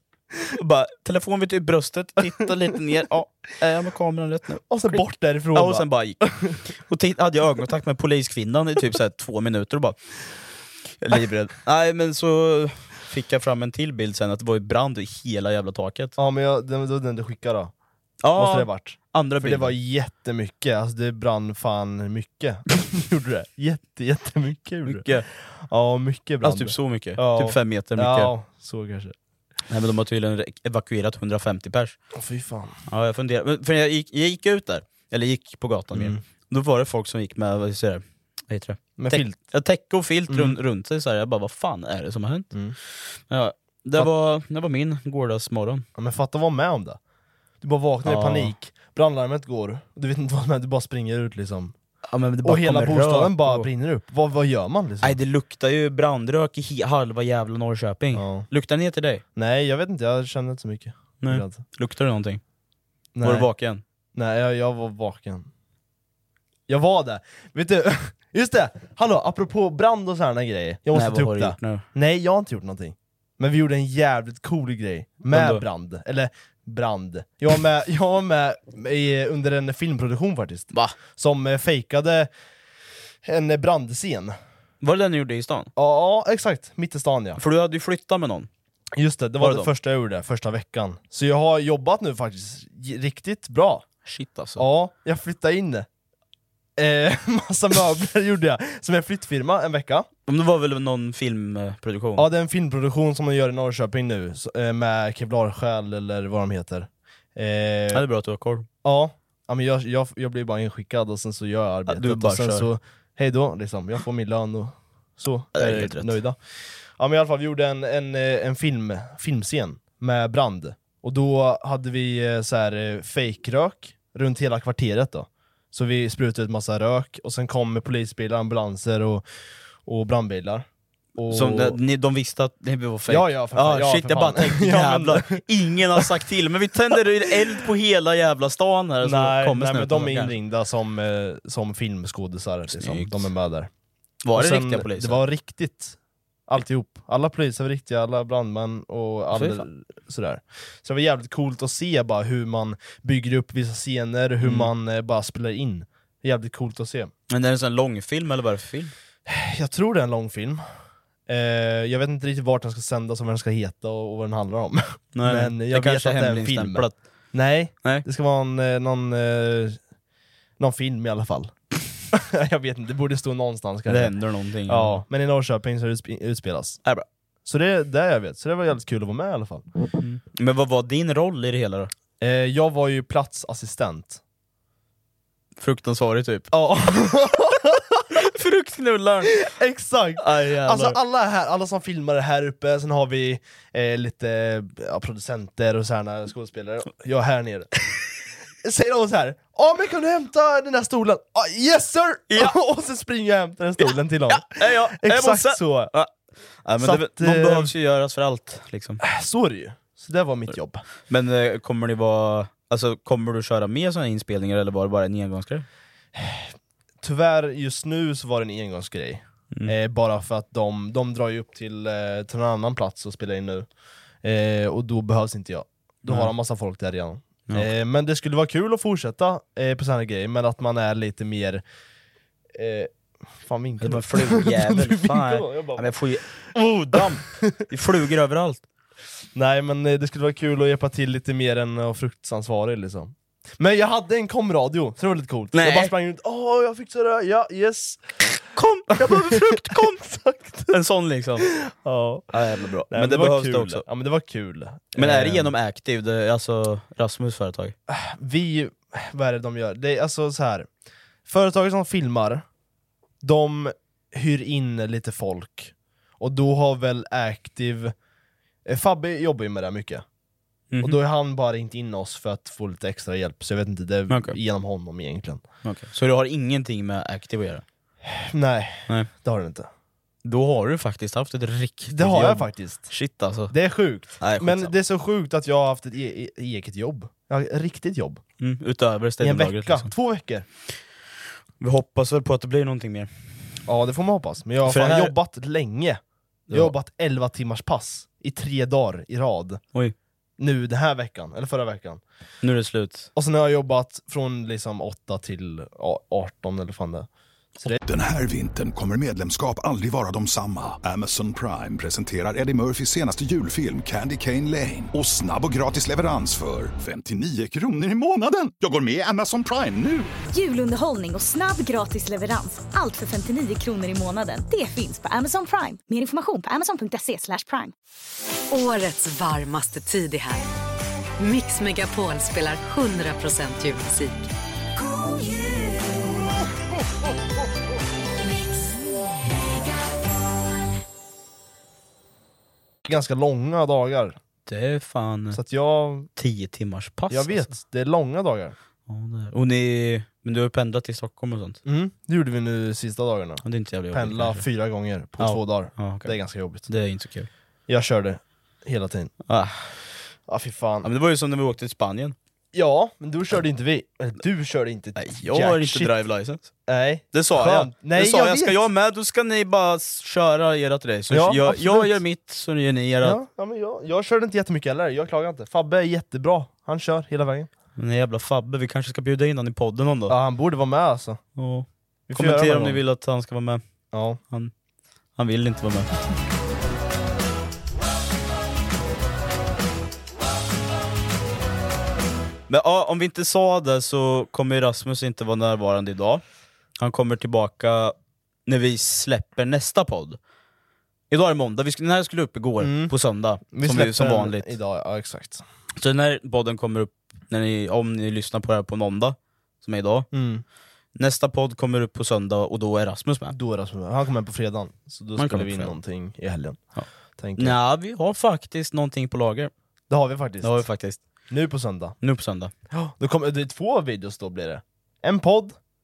Och bara, telefon vid typ bröstet, titta lite ner, ja, är jag med kameran rätt nu? Och sen bort därifrån. Ja, och bara. sen bara gick. Och titt- hade jag ögonkontakt med poliskvinnan i typ så här två minuter och bara... Livrädd. Nej men så fick jag fram en till bild sen att det var ju brand i hela jävla taket. ja men jag, det var den du skickade då. Måste det Ja, varit. andra För det bilden. var jättemycket, alltså det brann fan mycket. gjorde det? Jätte, jättemycket gjorde det. mycket. Ja, mycket brann Alltså typ det. så mycket. Ja. Typ fem meter mycket. Ja, så kanske. Nej men de har tydligen re- evakuerat 150 pers. Åh fy fan. Ja jag funderar. Men- För jag gick, jag gick ut där, eller gick på gatan Mm. mer. Då var det folk som gick med, vad säger det? Vad heter det? Med Täck- filt. Ja, täcke och filt runt, runt sig så här. jag bara vad fan är det som har hänt? Mm. Ja, det, Fatt- var, det var min gårdagsmorgon. Ja, men fatta att vara med om det. Du bara vaknar Ja. i panik, brandlarmet går, du vet inte vad som händer, du bara springer ut liksom. Ja, men det Och hela kommer bostaden rök bara och- brinner upp. Vad, vad gör man liksom? Nej det luktar ju brandrök i he- halva jävla Norrköping. Ja. Luktar det ner till dig? Nej, jag vet inte, jag kände inte så mycket. Nej. Brand. Luktar det någonting? Nej. Var du vaken? Nej, jag, jag var vaken. Jag var det. Vet du, just det! Hallå, apropå brand och sådana grejer. Jag måste Nej, ta vad har upp du det. gjort nu? Nej, jag har inte gjort någonting. Men vi gjorde en jävligt cool grej Vadå? med brand. Eller brand. Jag var med, jag var med i, under en filmproduktion faktiskt. Va? Som eh, fejkade en brandscen. Var det den du gjorde i stan? Ja, exakt. Mitt i stan ja. För du hade ju flyttat med någon. Just det, det Var var det det de? första jag gjorde, första veckan. Så jag har jobbat nu faktiskt j- riktigt bra. Shit alltså. Ja, jag flyttade in eh, massa möbler gjorde jag, som en flyttfirma en vecka. Men det var väl någon filmproduktion? Ja, det är en filmproduktion som de gör i Norrköping nu, så, eh, med Kevlarsjäl eller vad de heter. Eh, Ja, det är bra att du har koll. ja, ja, men jag, jag, jag blir bara inskickad och sen så gör jag arbetet du bara och sen kör. så, hej då, liksom. jag får min lön och så Ja, det är helt är rätt. jag nöjda. Ja men i alla fall, vi gjorde en, en, eh, en film, filmscen med brand. Och då hade vi eh, så här eh, fejkrök runt hela kvarteret då. Så vi sprutade ut massa rök och sen kom polisbilar, ambulanser och, och brandbilar. Och... Som det, ni, de visste att det var fejk? Ja, ja, för fan. Ja, shit, för jag bara fan. tänkte Ja, men- jävlar, ingen har sagt till, men vi tänder eld på hela jävla stan här. Så Nej, kommer nej men snuten de är och- inringda som, eh, som filmskådisar. Liksom. Snyggt. De är med där. Var Och det sen- riktiga poliser? Det var riktigt. Alltihop. Alla poliser var riktiga, alla brandmän och Fy alla, fan. sådär. Så det var jävligt coolt att se bara hur man bygger upp vissa scener, hur Mm. man eh, bara spelar in. Jävligt coolt att se. Men är det en sån här långfilm eller vad är det för film? Jag tror det är en lång film. Eh, jag vet inte riktigt vart den ska sändas och vad den ska heta och, och vad den handlar om. Nej, Men nej. jag det vet kanske att är det är en hemligstämplat. Nej, Nej. det ska vara en, eh, någon, eh, någon film i alla fall. jag vet inte, det borde stå någonstans Det kanske. händer någonting. Ja, men i Norrköping så utsp- utspelas. Är det bra. Så det är det jag vet, så det var jävligt kul att vara med i alla fall. Men vad var din roll i det hela då? Eh, jag var ju platsassistent. Fruktansvarig typ. Ja, Fruktknullaren! exakt! Aj, jävlar. Alltså alla är här, alla som filmar är här uppe, sen har vi eh, lite ja, producenter och sådana skådespelare. Jag är här nere. Säger de så här. ja men kan du hämta den där stolen? Ah, yes sir! Ja. och så springer jag och hämtar den stolen till dem. ja, ja, jag måste- Exakt så. Ja. Nej, men Så det, att, någon eh, behövs ju göras för allt liksom. Så är det ju. Så det var mitt jobb. Men eh, kommer det vara... Alltså kommer du köra mer sådana inspelningar eller var det bara en engångsgrej? Tyvärr, just nu så var det en engångsgrej. Mm. Eh, bara för att de, de drar ju upp till, eh, till en annan plats och spelar in nu. Eh, och då behövs inte jag. då Ja. har han massa folk där igen. Ja. Eh, men det skulle vara kul att fortsätta eh, på sådana här grejer, men att man är lite mer... Eh, fan Det vinkel. var flugjävel, fan. Vinkel då, jag Ja, bara- men jag får ju... Oh, damp! Det flyger överallt. Nej men eh, det skulle vara kul att hjälpa till lite mer än att fruktansvarig liksom. Men jag hade en komradio, så det var lite coolt. Nej. Jag bara sprang runt, åh jag fixar det, här. ja yes. Kom! Jag behöver frukt, kom! En sån liksom. Ja. Ja, jävla bra. Nej, men, det, behövs kul. det också. Ja men det var kul. Men är det Eh, genom Active, det, alltså Rasmus företag? vi, vad är det de gör? Det är alltså så här. företag som filmar, de hyr in lite folk. Och då har väl Active, eh, Fabbe jobbar ju med det här mycket. Mhm. Och då är han bara ringt in oss för att få lite extra hjälp, så jag vet inte, det är Okej. genom honom egentligen. Okej. Så du har ingenting med Active att göra? Nej, Nej. det har den inte. Då har du faktiskt haft ett riktigt Det har jag jobb. faktiskt. Shit alltså. Det är sjukt. Nej, Men skitsamma. det är så sjukt att jag har haft ett e- e- eget jobb. Jag har ett riktigt jobb. Mm, utöver I en städbolaget vecka, liksom. två veckor. Vi hoppas väl på att det blir någonting mer. Ja det får man hoppas, men jag har För fan det här- jobbat länge. Jag har Ja. jobbat 11 timmars pass i tre dagar i rad. Oj. Nu den här veckan, eller förra veckan. Nu är det slut. Och sen har jag jobbat från liksom 8 till ja, 18 eller fan det är. Den här vintern kommer medlemskap aldrig vara de samma. Amazon Prime presenterar Eddie Murphys senaste julfilm Candy Cane Lane. Och snabb och gratis leverans för 59 kronor i månaden. Jag går med i Amazon Prime nu! Julunderhållning och snabb gratis leverans. Allt för 59 kronor i månaden. Det finns på Amazon Prime. Mer information på amazon.se slash prime. Årets varmaste tid är här. Mix Megapol spelar 100% julmusik. ganska långa dagar. Det är fan Så att jag, 10 timmars pass. jag vet, Alltså. det är långa dagar. Ja, det är- Och ni, men du har ju pendlat till Stockholm och sånt? Mm, det gjorde vi nu sista dagarna. Ja, Det är inte så jävla jobbigt Pendla kanske. fyra gånger på Ja. två dagar. Ja, okej. Det är ganska jobbigt. Det är inte så kul. Jag körde hela tiden. Ah. Ja fy Ja, fan. men det var ju som när vi åkte till Spanien. Ja, men du körde inte vi. Eller du körde inte Nej, jag jack har inte shit. drive license. Nej. Det sa Skönt. jag. Nej, det sa jag jag. Ska vet. jag med, då ska ni bara s- köra ert race. Ja, jag, jag absolut. gör mitt, så gör ni ert. Ja, ja, men jag, jag körde inte jättemycket heller, jag klagar inte. Fabbe är jättebra, han kör hela vägen. Den här jävla Fabbe, vi kanske ska bjuda in honom i podden någon dag. Ja, han borde vara med alltså. Ja. Vi får göra det Kommentera någon om ni gång. vill att han ska vara med. Ja. Han vill inte vara med. Men ja, om vi inte sa det så kommer Rasmus inte vara närvarande idag. Han kommer tillbaka när vi släpper nästa podd. Idag är det måndag, vi sk- den här skulle upp igår, Mm. på söndag. Vi som, släpper vi, som den vanligt. Idag, ja exakt. Så den här podden kommer upp, när ni, om ni lyssnar på det här på måndag, som är idag. Mm. Nästa podd kommer upp på söndag och då är Rasmus med. Då är det som- han kommer på fredagen, så då Han skulle kommer vi på in fredag. någonting i helgen. Ja. Tänker. jag. Nej, vi har faktiskt någonting på lager. Det har vi faktiskt. Det har vi faktiskt. Nu på söndag. Nu på söndag. Då kommer, det är två videos då blir det. En podd,